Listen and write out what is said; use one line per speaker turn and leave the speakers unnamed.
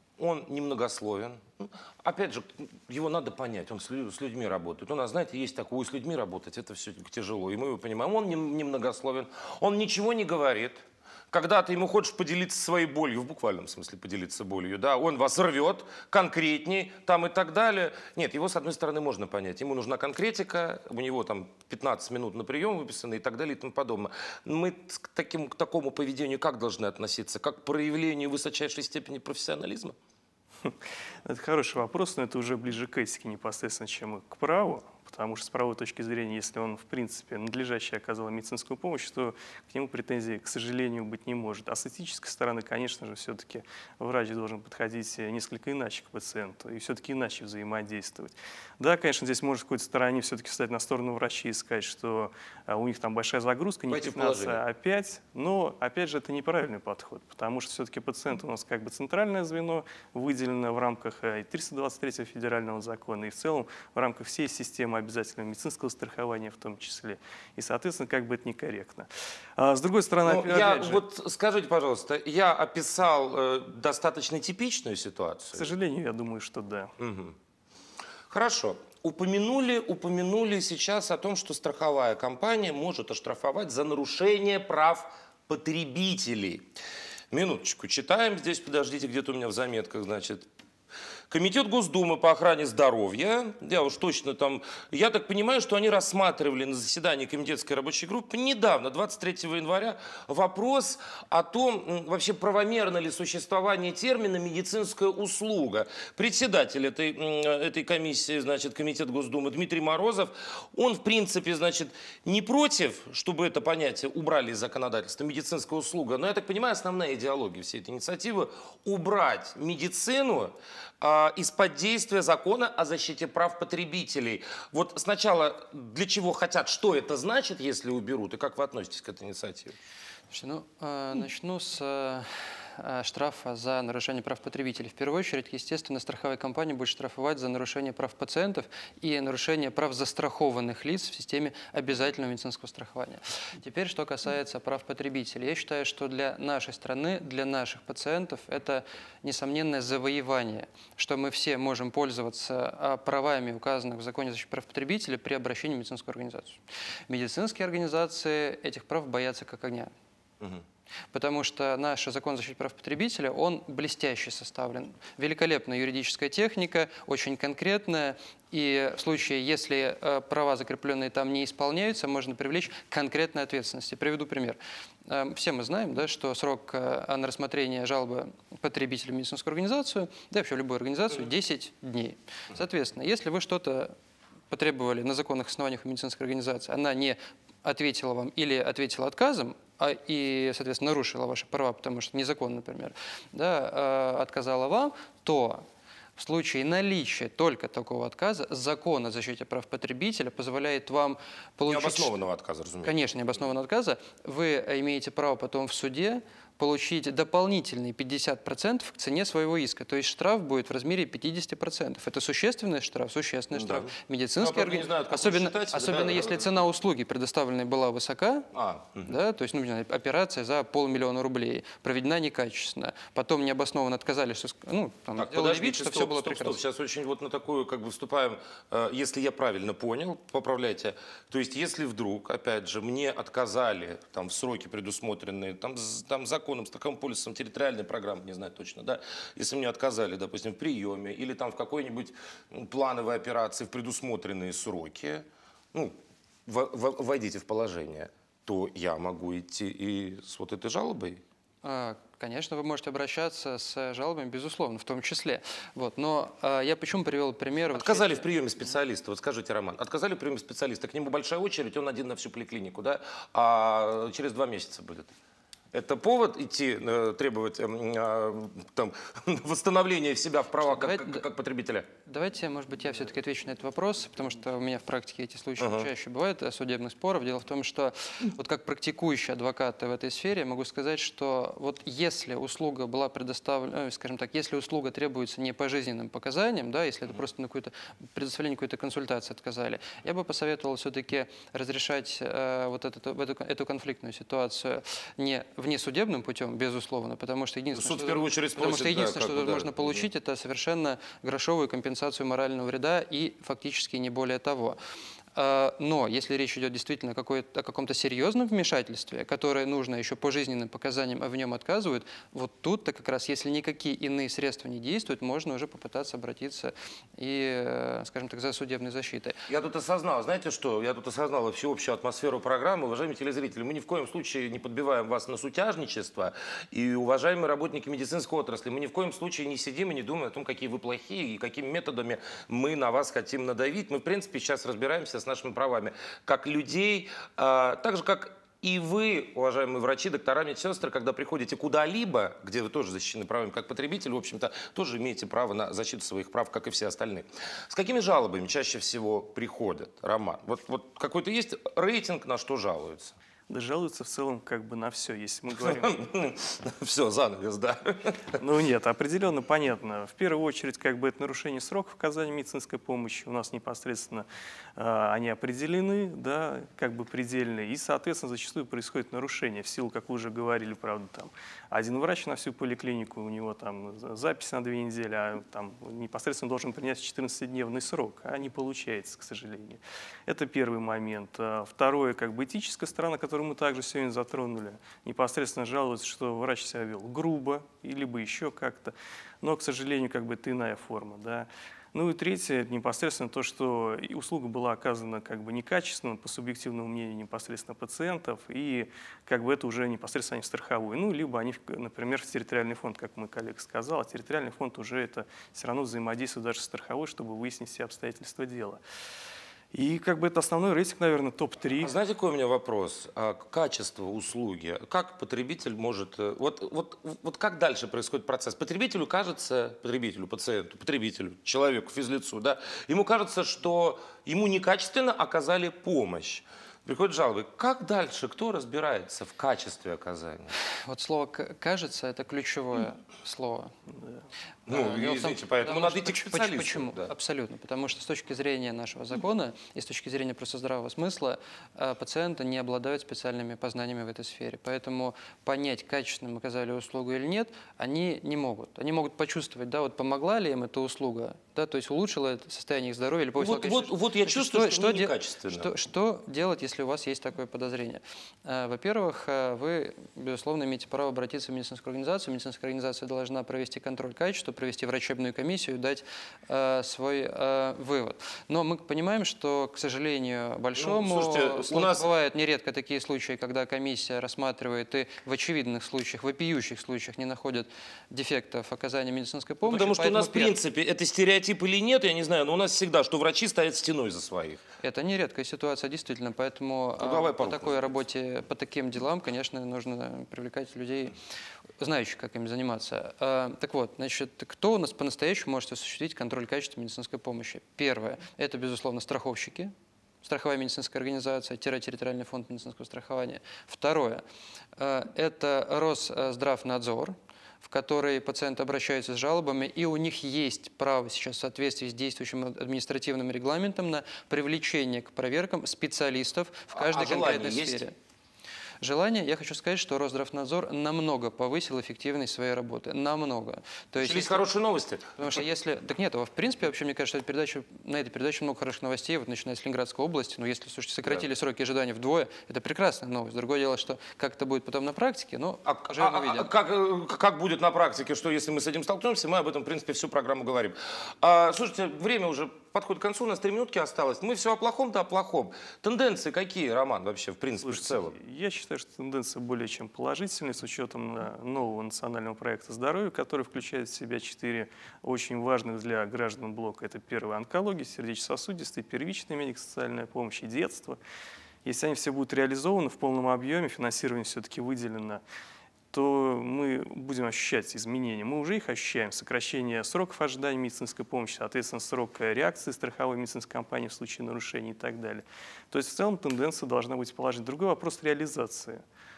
он немногословен. Ну, опять же, его надо понять, он с, людьми работает. У нас, знаете, есть такое, с людьми работать, это все тяжело, и мы его понимаем. Он немногословен, он ничего не говорит, когда ты ему хочешь поделиться своей болью, в буквальном смысле поделиться болью, да, он вас рвет конкретней там и так далее. Нет, его с одной стороны можно понять. Ему нужна конкретика, у него там 15 минут на прием выписаны и так далее и тому подобное. Мы к, таким, к такому поведению как должны относиться? Как к проявлению высочайшей степени профессионализма?
Это хороший вопрос, но это уже ближе к этике непосредственно, чем к праву потому что с правовой точки зрения, если он, в принципе, надлежащий оказывал медицинскую помощь, то к нему претензий, к сожалению, быть не может. А с этической стороны, конечно же, все-таки врач должен подходить несколько иначе к пациенту и все-таки иначе взаимодействовать. Да, конечно, здесь может в какой-то стороне все-таки встать на сторону врачей и сказать, что а, у них там большая загрузка, не 15, а 5, но, опять же, это неправильный подход, потому что все-таки пациент у нас как бы центральное звено, выделено в рамках 323 э, федерального закона и в целом в рамках всей системы обязательного медицинского страхования в том числе. И, соответственно, как бы это некорректно. А, с другой стороны,
ну, я, же... Вот скажите, пожалуйста, я описал э, достаточно типичную ситуацию?
К сожалению, я думаю, что да.
Угу. Хорошо. упомянули, упомянули сейчас о том, что страховая компания может оштрафовать за нарушение прав потребителей. Минуточку, читаем здесь, подождите, где-то у меня в заметках, значит, Комитет Госдумы по охране здоровья, я уж точно там, я так понимаю, что они рассматривали на заседании комитетской рабочей группы недавно, 23 января, вопрос о том, вообще правомерно ли существование термина «медицинская услуга». Председатель этой, этой комиссии, значит, Комитет Госдумы Дмитрий Морозов, он, в принципе, значит, не против, чтобы это понятие убрали из законодательства, медицинская услуга, но, я так понимаю, основная идеология всей этой инициативы – убрать медицину из-под действия закона о защите прав потребителей. Вот сначала для чего хотят, что это значит, если уберут, и как вы относитесь к этой инициативе?
Ну, э, начну с Э, штрафа за нарушение прав потребителей. В первую очередь, естественно, страховая компания будет штрафовать за нарушение прав пациентов и нарушение прав застрахованных лиц в системе обязательного медицинского страхования. Теперь, что касается прав потребителей. Я считаю, что для нашей страны, для наших пациентов это несомненное завоевание, что мы все можем пользоваться а, правами, указанных в законе о прав потребителей при обращении в медицинскую организацию. Медицинские организации этих прав боятся как огня. Угу. Потому что наш закон защиты прав потребителя, он блестяще составлен. Великолепная юридическая техника, очень конкретная. И в случае, если э, права, закрепленные там, не исполняются, можно привлечь к конкретной ответственности. Приведу пример. Э, все мы знаем, да, что срок э, на рассмотрение жалобы потребителя в медицинскую организацию, да вообще в любую организацию, 10 дней. Соответственно, если вы что-то потребовали на законных основаниях медицинской организации, она не ответила вам или ответила отказом, а, и, соответственно, нарушила ваши права, потому что незаконно, например, да, а, отказала вам, то в случае наличия только такого отказа закон о защите прав потребителя позволяет вам получить...
Необоснованного отказа, разумеется.
Конечно, необоснованного отказа. Вы имеете право потом в суде получить дополнительные 50% к цене своего иска. То есть штраф будет в размере 50%. Это существенный штраф, существенный да. штраф. Медицинский
ну, орган... знаю,
особенно, считать, особенно да, если да. цена услуги предоставленной была высока, а, угу. да, то есть ну, операция за полмиллиона рублей проведена некачественно, потом необоснованно отказали, что ну, там,
так, сделали вид, что стоп, все было стоп, прекрасно. Стоп. Сейчас очень вот на такую как бы вступаем, э, если я правильно понял, поправляйте. То есть если вдруг, опять же, мне отказали там в сроки предусмотренные, там, там закон законом, страховым полисом территориальной программы, не знаю точно, да, если мне отказали, допустим, в приеме или там в какой-нибудь плановой операции в предусмотренные сроки, ну, войдите в положение, то я могу идти и с вот этой жалобой
а, Конечно, вы можете обращаться с жалобами, безусловно, в том числе. Вот. Но э, я почему привел пример...
Отказали в приеме специалиста. Вот скажите, Роман, отказали в приеме специалиста. К нему большая очередь, он один на всю поликлинику, да? А через два месяца будет. Это повод идти э, требовать э, там, восстановления себя в права как, как, как потребителя?
Давайте, может быть, я все-таки отвечу на этот вопрос, потому что у меня в практике эти случаи uh-huh. чаще бывают, э, судебных споров. Дело в том, что вот как практикующий адвокат в этой сфере могу сказать, что вот если услуга была предоставлена, э, скажем так, если услуга требуется не по жизненным показаниям, да, если это просто на какую-то предоставление какой-то консультации отказали, я бы посоветовал все-таки разрешать э, вот эту, эту, эту конфликтную ситуацию не внесудебным путем, безусловно, потому что единственное,
Суд что, в первую очередь
потому что единственное, да, что да, можно получить, это совершенно грошовую компенсацию морального вреда и фактически не более того. А, но если речь идет действительно о каком-то серьезном вмешательстве, которое нужно еще по жизненным показаниям, а в нем отказывают, вот тут-то как раз, если никакие иные средства не действуют, можно уже попытаться обратиться и, э, скажем так, за судебной защитой.
Я тут осознал, знаете что, я тут осознал всеобщую атмосферу программы. Уважаемые телезрители, мы ни в коем случае не подбиваем вас на сутяжничество. И, уважаемые работники медицинской отрасли, мы ни в коем случае не сидим и не думаем о том, какие вы плохие и какими методами мы на вас хотим надавить. Мы, в принципе, сейчас разбираемся с нашими правами, как людей, а, так же, как и вы, уважаемые врачи, доктора, медсестры, когда приходите куда-либо, где вы тоже защищены правами как потребитель, в общем-то, тоже имеете право на защиту своих прав, как и все остальные. С какими жалобами чаще всего приходят, Роман? Вот, вот какой-то есть рейтинг, на что жалуются?
Да жалуются в целом как бы на все, если мы говорим.
Все, занавес, да.
Ну нет, определенно понятно. В первую очередь, как бы это нарушение сроков оказания медицинской помощи. У нас непосредственно они определены, да, как бы предельные. И, соответственно, зачастую происходит нарушение в силу, как вы уже говорили, правда, там один врач на всю поликлинику, у него там запись на две недели, а там непосредственно должен принять 14-дневный срок, а не получается, к сожалению. Это первый момент. А Второе, как бы этическая сторона, которую мы также сегодня затронули, непосредственно жалуется, что врач себя вел грубо, либо еще как-то, но, к сожалению, как бы это иная форма, да. Ну и третье, непосредственно то, что услуга была оказана как бы некачественно, по субъективному мнению непосредственно пациентов, и как бы это уже непосредственно они в страховую. Ну, либо они, например, в территориальный фонд, как мой коллега сказал, а территориальный фонд уже это все равно взаимодействует даже с страховой, чтобы выяснить все обстоятельства дела. И как бы это основной рейтинг, наверное, топ-3.
А знаете, какой у меня вопрос? А, Качество услуги. Как потребитель может... э, Вот, вот, вот как дальше происходит процесс? Потребителю кажется, потребителю, пациенту, потребителю, человеку, физлицу, да, ему кажется, что ему некачественно оказали помощь. Приходят жалобы. Как дальше? Кто разбирается в качестве оказания?
Вот слово «к- «кажется» — это ключевое слово.
Ну,
А, том,
извините, поэтому надо
что-
идти к специалисту.
Почему?
да.
Абсолютно. Потому что с точки зрения нашего закона и с точки зрения просто здравого смысла э, пациенты не обладают специальными познаниями в этой сфере. Поэтому понять, качественно им оказали услугу или нет, они не могут. Они могут почувствовать, да, вот помогла ли им эта услуга, да, то есть улучшила состояние их здоровья или повысила
Вот- вот- вот я
жизни.
чувствую, что
де-
некачественно.
что- что делать, если у вас есть такое подозрение? Э, Во-первых, э, вы, безусловно, имеете право обратиться в медицинскую организацию. Медицинская организация должна провести контроль качества, провести врачебную комиссию, дать э, свой э, вывод. Но мы понимаем, что, к сожалению, большому
Ну, слушайте, у нас-
бывают нередко такие случаи, когда комиссия рассматривает и в очевидных случаях, вопиющих случаях не находят дефектов оказания медицинской помощи.
Потому что у нас, в принципе, это стереотип или нет, я не знаю, но у нас всегда, что врачи стоят стеной за своих.
Это нередкая ситуация, действительно, поэтому
Ну,
а,
давай
по такой работе, по таким делам, конечно, нужно привлекать людей, знающих, как им заниматься. А, Так вот, значит, кто у нас по-настоящему может осуществить контроль качества медицинской помощи? Первое – это, безусловно, страховщики, страховая медицинская организация, территориальный фонд медицинского страхования. Второе э, – это Росздравнадзор, в который пациенты обращаются с жалобами, и у них есть право сейчас в соответствии с действующим административным регламентом на привлечение к проверкам специалистов в
А-
каждой
а
конкретной
есть?
Желание, я хочу сказать, что Росздравнадзор намного повысил эффективность своей работы. Намного. То есть,
Начались
если-
хорошие новости.
Потому что если... Так нет, в принципе, вообще, мне кажется, передача, на этой передаче много хороших новостей, вот начиная с Ленинградской области. Но если, слушайте, сократили сроки ожидания вдвое, это прекрасная новость. Другое дело, что как это будет потом на практике, но
А, а- а-
увидим.
а как, э, как будет на практике, что если мы с этим столкнемся, мы об этом, в принципе, всю программу говорим. А, слушайте, время уже подходит к концу, у нас три минутки осталось. Мы все о плохом, да о плохом. Тенденции какие, Роман, вообще, в принципе, в целом?
Я считаю, что тенденция более чем положительная с учетом э, нового национального проекта здоровья, который включает в себя четыре очень важных для граждан блока. Это первое – онкология, сердечно-сосудистая, первичная медико-социальная помощь и детство. Если они все будут реализованы в полном объеме, финансирование все-таки выделено, то мы будем ощущать изменения. Мы уже их ощущаем. Сокращение сроков ожидания медицинской помощи, соответственно, срок реакции страховой медицинской компании в случае нарушений и так далее. То есть в целом тенденция должна быть положительной. Другой вопрос реализации.